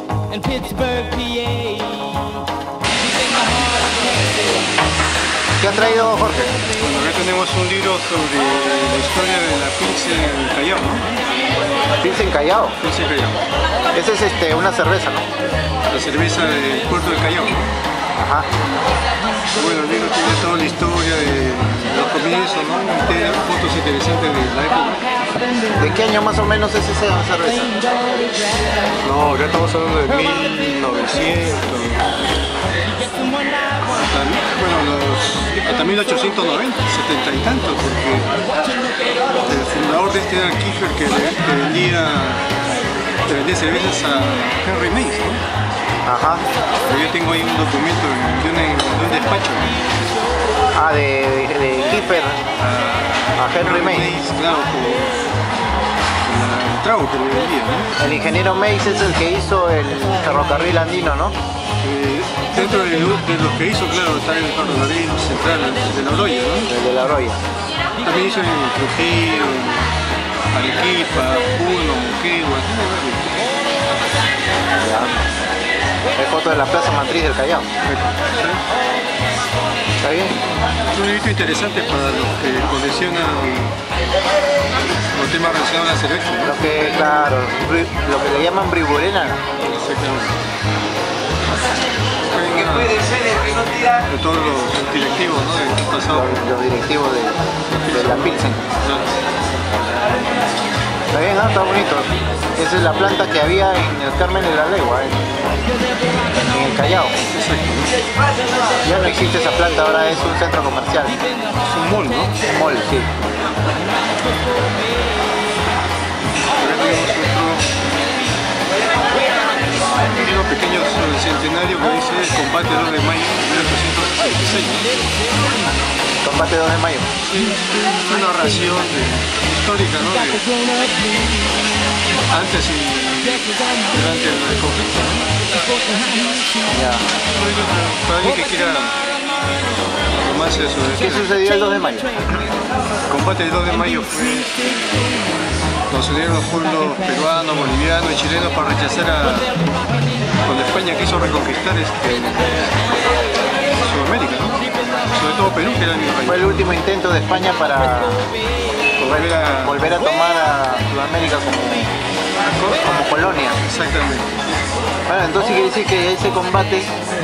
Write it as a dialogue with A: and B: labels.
A: and Pittsburgh, PA.
B: ¿Qué ha traído Jorge?
C: Bueno, acá tenemos un libro sobre la historia de la Pilsen en Callao, ¿no?
B: Pilsen Callao.
C: Pilsen Callao.
B: Esa es este, una cerveza, ¿no?
C: La cerveza del puerto de Callao, ¿no?
B: Ajá.
C: Bueno, el libro tiene toda la historia de de la época.
B: ¿De qué año más o menos es esa cerveza?
C: No, ya estamos hablando de 1900. Hasta, bueno, los, hasta 1890, 70 y tantos, porque el fundador de este era Kiefer que, le- que vendía, que vendía cervezas a Henry Mays, ¿no?
B: Ajá.
C: Yo tengo ahí un documento de un, de un despacho.
B: Ah, de, de, de A Henry Mays.
C: claro, el trago que le vendía, ¿no?
B: El ingeniero Mays es el que hizo el ferrocarril andino, ¿no?
C: Eh, dentro de, de lo que hizo, claro, está el ferrocarril central de la Oroya, ¿no?
B: El de la Roya.
C: También hizo en Trujillo, Arequipa, Puno, Moquegua.
B: Hay foto de la plaza matriz del Callao. ¿Está bien?
C: Es un librito interesante para los que coleccionan los temas relacionados a la. ¿no?
B: Lo que, claro, lo que le llaman briburena.
C: Exactamente. De todos los directivos, ¿no? Del pasado.
B: Los, los directivos de, de la Pilsen. Está bien, ¿no? Está bonito. Esa es la planta que había en el Carmen de la Legua, el Callao. Ya no existe esa planta, ahora es un centro comercial.
C: Es un mall, ¿no?
B: Un mall, sí.
C: Pequeño centenario que dice el combate 2 de mayo de 1866.
B: Combate 2 de mayo.
C: Una narración histórica, ¿no? De antes y durante el conflicto, ¿no?
B: Ya.
C: Para alguien que quiera más sobre
B: ¿Qué sucedió el 2 de mayo?
C: El combate del 2 de mayo fue se unieron los pueblos peruanos, bolivianos y chilenos para rechazar a cuando España quiso reconquistar este, Sudamérica, Perú, que era mi
B: Fue
C: país.
B: el último intento de España para
C: Volver a-
B: volver a tomar a Sudamérica como, como colonia.
C: Exactamente.
B: Bueno, entonces quiere decir que ese combate